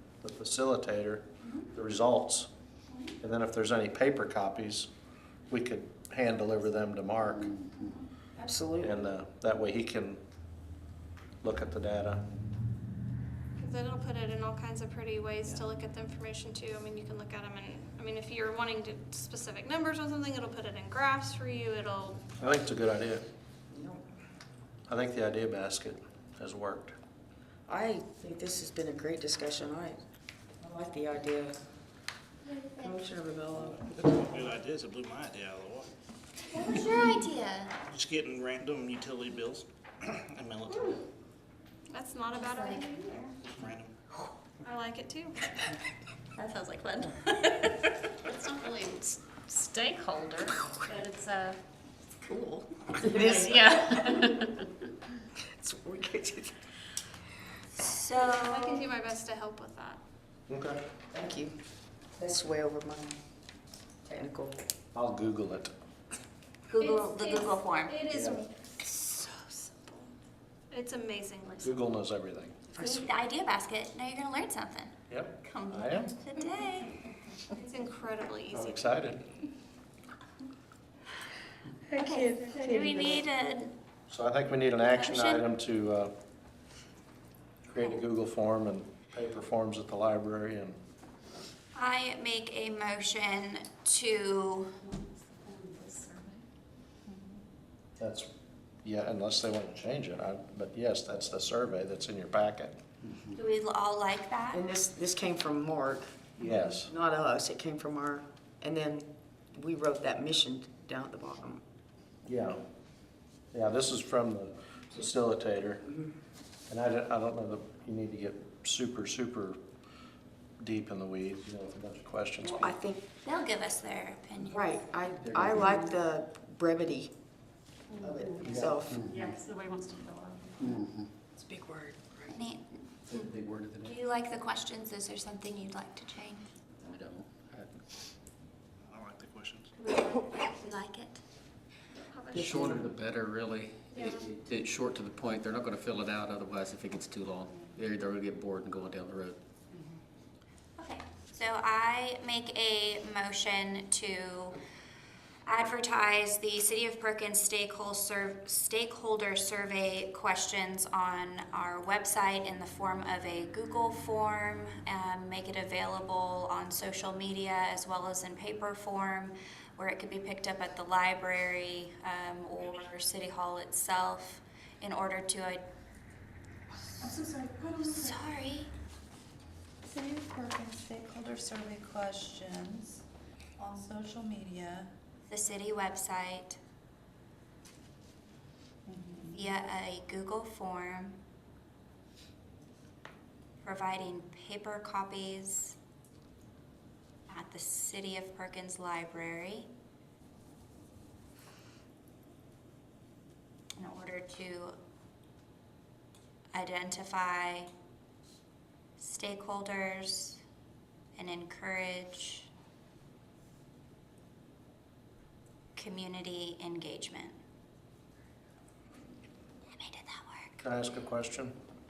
the facilitator, Mm-hmm. the results. And then if there's any paper copies, we could hand deliver them to Mark. Mm-hmm. Absolutely. And uh, that way he can look at the data. Because it'll put it in all kinds of pretty ways to look at the information too. I mean, you can look at them and, I mean, if you're wanting to specific numbers on something, it'll put it in graphs for you. It'll, I think it's a good idea. I think the idea basket has worked. I think this has been a great discussion. I, I like the idea. Commissioner Rubello. Good ideas, it blew my idea out of the water. What was your idea? Just getting random utility bills and military, that's not a bad idea. random. I like it too. That sounds like fun. it's not really s- stakeholder, but it's uh, it's cool. It is. Yeah. It's wicked. So, I can do my best to help with that. Okay. Thank you. That's way over my technical. I'll Google it. Google, It's- the it's- Google form. It is Yeah. so simple. It's amazingly simple. Google knows everything. We need the idea basket. Now you're going to learn something Yep. Come I am. today. It's incredibly easy. I'm excited. Okay, do we need a, So I think we need an action Action. item to uh, create a Google form and paper forms at the library and I make a motion to, that's, yeah, unless they want to change it. I- But yes, that's the survey that's in your packet. do we all like that? And this, this came from Mark, Yes. not us. It came from our, and then we wrote that mission down at the bottom. Yeah. Yeah, this is from the facilitator. And I don't, I don't know that you need to get super, super deep in the weeds, you know, with a bunch of questions. Well, I think, They'll give us their opinion. right, I, I like the brevity of it itself. Yeah, because the way it wants to fill out. It's a big word. Nate, do you like the questions? Is there something you'd like to change? I don't. I like the questions. You like it? The shorter the better, really. It- it- It's short to the point. They're not gonna fill it out otherwise if it gets too long. They're either gonna get bored and going down the road. Okay, so I make a motion to advertise the City of Perkins stakeholder, serv- stakeholder survey questions on our website in the form of a Google form, and make it available on social media as well as in paper form, where it could be picked up at the library, um, or City Hall itself in order to, i sorry. City of Perkins stakeholder survey questions on social media. the city website via a Google form, providing paper copies at the City of Perkins Library in order to identify stakeholders and encourage community engagement. I made it that work. Can I ask a question?